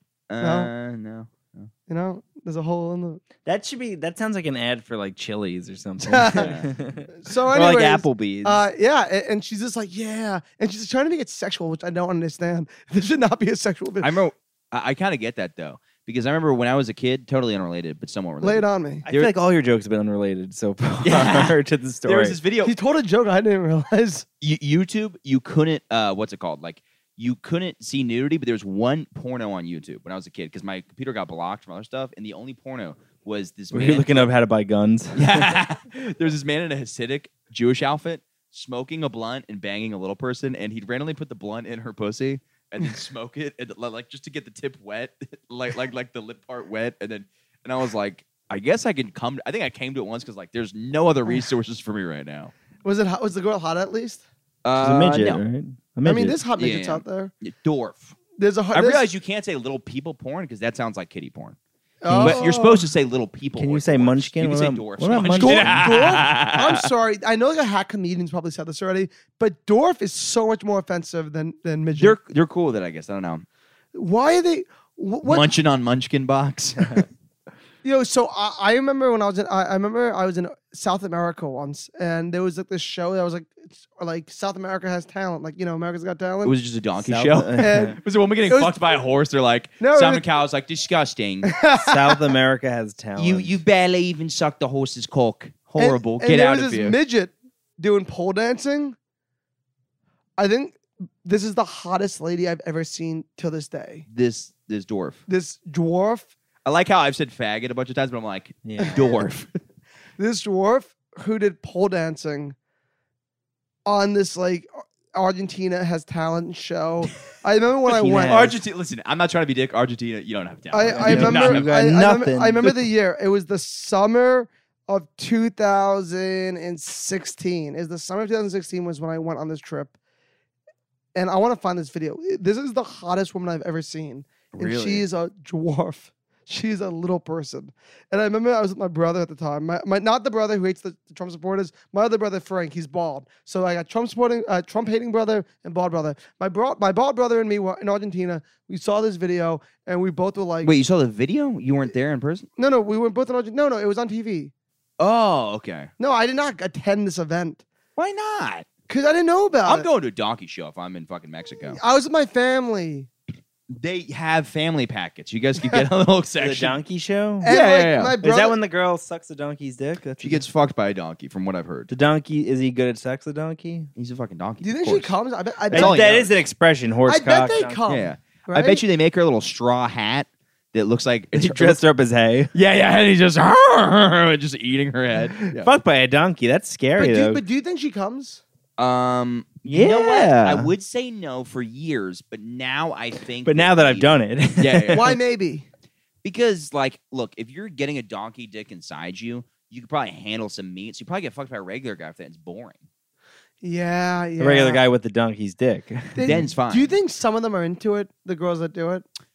uh, no. you know? There's a hole in the. That should be. That sounds like an ad for like Chili's or something. Yeah. So, or anyways, like Applebee's. Uh, yeah, a- and she's just like, yeah, and she's trying to make it sexual, which I don't understand. This should not be a sexual I video. remember. I, I kind of get that though because I remember when I was a kid, totally unrelated, but somewhat Lay it related. on me. I feel like all your jokes have been unrelated so far to the story. There was this video. He told a joke I didn't realize. you- YouTube, you couldn't uh what's it called? Like you couldn't see nudity, but there was one porno on YouTube when I was a kid because my computer got blocked from other stuff, and the only porno was this Were man. you looking up how to buy guns? yeah. There was this man in a Hasidic Jewish outfit smoking a blunt and banging a little person, and he'd randomly put the blunt in her pussy and then smoke it and li- like just to get the tip wet, like like like the lip part wet, and then and I was like, I guess I can come. I think I came to it once because like there's no other resources for me right now. Was it hot? Was the girl hot at least? She's a midget, right? A midget. Uh, I mean, there's hot Yeah, midgets yeah. out there. no, dwarf. There's a hot. I there's- realize you can't say little people porn because that sounds like kitty porn. But you're supposed to say little people. Oh. Can you or say dwarfs. munchkin? You can What say about- dwarfs. what about munchkin? munchkin? Dwarf, dwarf, I'm sorry. I know like a hack comedian's probably said this already, but dwarf is so much more offensive than than midget. They're they're cool with it, I guess. I don't know. Why are they? wh- What Munching on munchkin box. you know? So I, I remember when I was in I, I remember I was in South America once, and there was like this show that was like it's, or, like South America has talent, like you know America's Got it Talent. was just a donkey South- show. and, was a woman getting It was- fucked by a horse. They're like, No, it Simon was- Cowell's like, disgusting. South America has talent. you you barely even sucked the horse's cock. and- Horrible. and Get there out was of this here. Midget doing pole dancing. I think this is the hottest lady I've ever seen till this day. this this dwarf. This dwarf I like how I've said faggot a bunch of times, but I'm like Yeah. dwarf. this dwarf who did pole dancing on this like Ar- Argentina has talent show. I remember when I Argentina went. has- Argentina. Listen, I'm not trying to be dick. Argentina, you don't have to. I, I You don't know. remember. I, You got I remember. nothing. I remember the year. It was the summer of 2016. Is the summer of 2016 was when I went on this trip, and I want to find this video. This is the hottest woman I've ever seen, and Really? she is a dwarf. She's a little person. And I remember I was with my brother at the time. My, my not the brother who hates the, the Trump supporters. My other brother Frank. He's bald. So I got Trump supporting, uh, Trump hating brother and bald brother. My bro, my bald brother and me were in Argentina. We saw this video and we both were like, Wait, you saw the video? You weren't there in person? no, no, we were both in Argentina. No, no, it was on TV. Oh, okay. No, I did not attend this event Why not? because I didn't know about I'm it. going to a donkey show if I'm in fucking Mexico. I was with my family. They have family packets. You guys could get a little the section. donkey show. And Yeah, like, yeah, yeah. My Is brother, that when the girl sucks the donkey's dick? That's She gets fucked by a donkey, from what I've heard. the donkey. Is he good at sex? The donkey. He's a fucking donkey. do you of think she course. comes? I bet. I That's bet, all he that knows. is an expression. Horse I bet cock, they donkey. come. Yeah, I right? bet you they make her a little straw hat that looks like He dressed her up as hay. Yeah, yeah, and he's just just eating her head. Fucked by a donkey. That's But scary do, though. but do you think she comes? Um, you know what? Yeah. I would say no for years, but now I think. But now that I've done it, Yeah, yeah. Why maybe? because like, look, if you're getting a donkey dick inside you, you could probably handle some meat. So you probably get fucked by a regular guy if that's boring. Yeah, yeah. the regular guy with the donkey's dick. Then- Then's fine. Do you think some of them are into it? The girls that do it.